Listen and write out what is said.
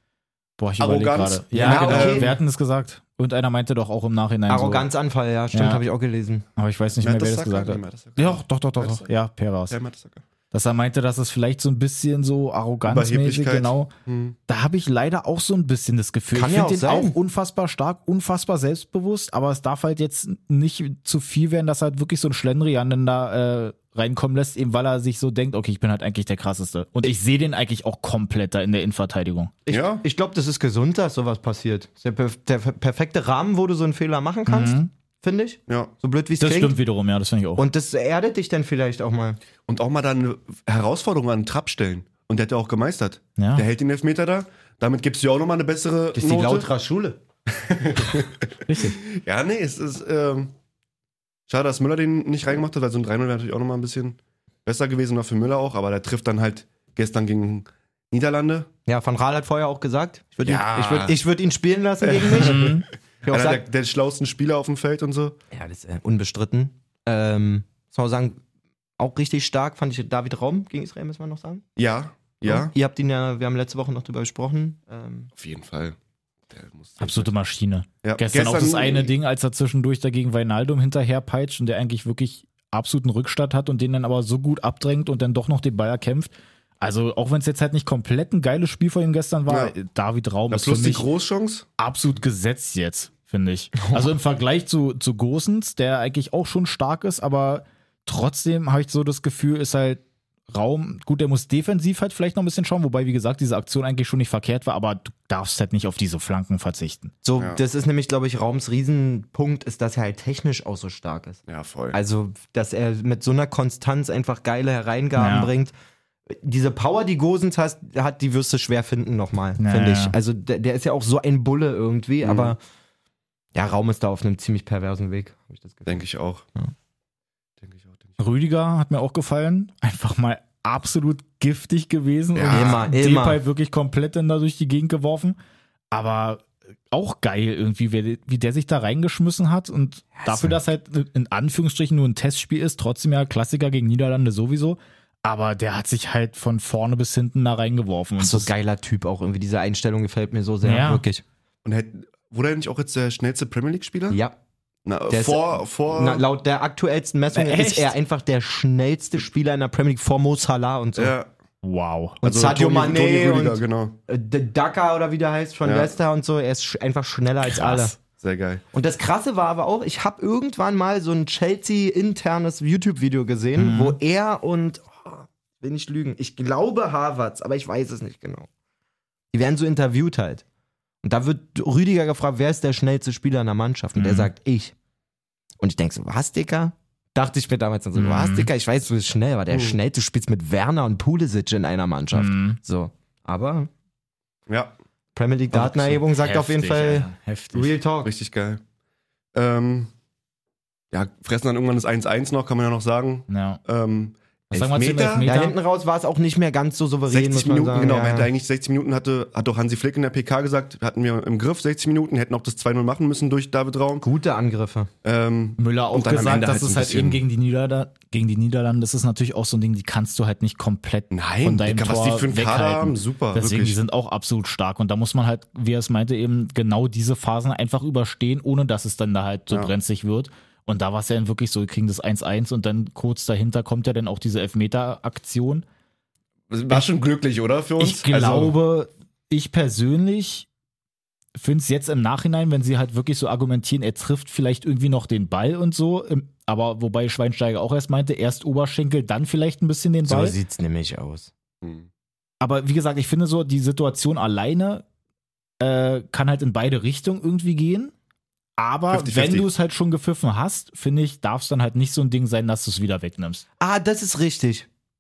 boah, ich überlege Arroganz. gerade. Ja, Ja, genau. okay. Wer hat denn das gesagt? Und einer meinte doch auch im Nachhinein Arroganzanfall, ja, stimmt, Ja. habe ich auch gelesen. so. Aber ich weiß nicht mehr, wer das gesagt hat. Ja, doch, doch, doch, doch. doch. Ja, Peras. Ja, Mertesacker. Dass er meinte, dass es vielleicht so ein bisschen so arroganzmäßig, Überheblichkeit. genau. Hm. Da habe ich leider auch so ein bisschen das Gefühl. Kann ich ja finde auch den sein. auch unfassbar stark, unfassbar selbstbewusst, aber es darf halt jetzt nicht zu viel werden, dass er halt wirklich so ein Schlendrian dann da äh, reinkommen lässt, eben weil er sich so denkt, okay, ich bin halt eigentlich der krasseste. Und ich sehe den eigentlich auch komplett da in der Innenverteidigung. Ich, Ja. ich glaube, das ist gesund, dass sowas passiert. Der, perf- der per- perfekte Rahmen, wo du so einen Fehler machen kannst, finde ich. Ja. So blöd wie es Mhm. Das stimmt klingt. wiederum, ja, das finde ich auch. Und das erdet dich dann vielleicht auch mal. Und auch mal da eine Herausforderung an den Trab stellen. Und der hat ja auch gemeistert. Ja. Der hält den Elfmeter da. Damit gibst du ja auch nochmal eine bessere Das ist die Note. lauterer Schule. Richtig. Ja, nee, es ist ähm, schade, dass Müller den nicht reingemacht hat, weil so ein 3-0 wäre natürlich auch nochmal ein bisschen besser gewesen, oder für Müller auch, aber der trifft dann halt gestern gegen Niederlande. Ja, Van Raal hat vorher auch gesagt, ich würde Ja. ihn, ich würd, ich würd ihn spielen lassen gegen mich. Mhm. Ich auch Einer der, sag, der schlauesten Spieler auf dem Feld und so. ja, das ist äh, unbestritten. Ähm, muss man auch sagen, auch richtig stark fand ich David Raum gegen Israel, müssen wir noch sagen. Ja, ja. Ihr habt ihn ja, wir haben letzte Woche noch drüber gesprochen. Ähm, Auf jeden Fall. Der muss- Absolute Maschine. Ja. Gestern, auch das eine Ding, als er zwischendurch dagegen Weinaldum hinterherpeitscht und der eigentlich wirklich absoluten Rückstand hat und den dann aber so gut abdrängt und dann doch noch den Ball erkämpft. Also, auch wenn es jetzt halt nicht komplett ein geiles Spiel von ihm gestern war, äh, Ja. David Raum Na, ist für plus die mich Großchance. absolut gesetzt jetzt, finde ich. Also im Vergleich zu, zu Gosens, der eigentlich auch schon stark ist, aber trotzdem habe ich so das Gefühl, ist halt Raum, gut, der muss defensiv halt vielleicht noch ein bisschen schauen, wobei, wie gesagt, diese Aktion eigentlich schon nicht verkehrt war, aber du darfst halt nicht auf diese Flanken verzichten. so, Ja. das ist nämlich, glaube ich, Raums Riesenpunkt ist, dass er halt technisch auch so stark ist. Ja, voll. Also, dass er mit so einer Konstanz einfach geile Hereingaben Ja. bringt. Diese Power, die Gosens hat, hat, die wirst du schwer finden nochmal, Ja, finde ja. ich. Also, der, der ist ja auch so ein Bulle irgendwie, Mhm. aber ja, Raum ist da auf einem ziemlich perversen Weg, habe ich das Gefühl. Denke ich auch. Ja. Denke ich auch. Denk ich auch. Rüdiger hat mir auch gefallen, einfach mal absolut giftig gewesen Ja. Immer, immer. Depay wirklich komplett dann da durch die Gegend geworfen, aber äh, auch geil irgendwie, wer- wie der sich da reingeschmissen hat und dafür, dass halt in Anführungsstrichen nur ein Testspiel ist, trotzdem ja Klassiker gegen Niederlande sowieso, aber der hat sich halt von vorne bis hinten da reingeworfen. Ach, und so das- geiler Typ auch irgendwie. Diese Einstellung gefällt mir so sehr, Ja. wirklich. Und hätte, wurde er nicht auch jetzt der schnellste Premier League-Spieler? Ja. Na, Der ist- vor, vor. Na, laut der aktuellsten Messung Echt? ist er einfach der schnellste Spieler in der Premier League vor Mo Salah und so. ja, also Wow. Und Sadio Toni- Mané Toni Rüdiger, und- genau. Äh, D- Daka oder wie der heißt von Ja. Leicester und so, er ist sch einfach schneller als alle. Sehr geil. Und das Krasse war aber auch, ich habe irgendwann mal so ein Chelsea-internes YouTube-Video gesehen, Mhm. wo er und, oh, will nicht lügen, ich glaube Harvards, aber ich weiß es nicht genau. Die werden so interviewt halt. Und da wird Rüdiger gefragt, wer ist der schnellste Spieler in der Mannschaft? Und er Mhm. sagt, ich. Und ich denke so, was, Dicker? Dachte ich mir damals dann so, Mhm. was, Dicker? Ich weiß, du bist schnell, aber der schnell, du spielst mit Werner und Pulisic in einer Mannschaft. Mhm. So, aber Ja, Premier League Datenerhebung sagt auf jeden Heftig, Fall Alter. heftig. Real Talk. richtig geil. Ähm, ja, fressen dann irgendwann das 1-1 noch, kann man ja noch sagen. Ja. Ähm, Was sagen wir zu den Elfmeter? Elfmetern? Ja, hinten raus war es auch nicht mehr ganz so souverän. 60 muss man Minuten, sagen. genau. ja, man hätte ja. eigentlich 60 Minuten hatte, hat doch Hansi Flick in der PK gesagt, hatten wir im Griff 60 Minuten, hätten auch das 2-0 machen müssen durch David Raum. Gute Angriffe. Ähm, Müller auch Und dann am gesagt, Ende dass halt es ein halt bisschen- eben gegen die, Niederlande, gegen die Niederlande, das ist natürlich auch so ein Ding, die kannst du halt nicht komplett nein, von deinem Digga, Tor was die für einen weghalten. Kader haben, super. Deswegen, die wirklich. sind auch absolut stark und da muss man halt, wie er es meinte, eben genau diese Phasen einfach überstehen, ohne dass es dann da halt so Ja. brenzlig wird. Und da war es ja dann wirklich so, wir kriegen das 1-1 und dann kurz dahinter kommt ja dann auch diese Elfmeter-Aktion. War schon glücklich, oder? Für uns? Also, Ich glaube, ich persönlich finde es jetzt im Nachhinein, wenn sie halt wirklich so argumentieren, er trifft vielleicht irgendwie noch den Ball und so, im- aber wobei Schweinsteiger auch erst meinte, erst Oberschenkel, dann vielleicht ein bisschen den Ball. sieht's nämlich aus. Also, aber wie gesagt, ich finde so, die Situation alleine äh, kann halt in beide Richtungen irgendwie gehen. Aber 50-50. wenn du es halt schon gepfiffen hast, finde ich, darf es dann halt nicht so ein Ding sein, dass du es wieder wegnimmst. Ah, das ist richtig.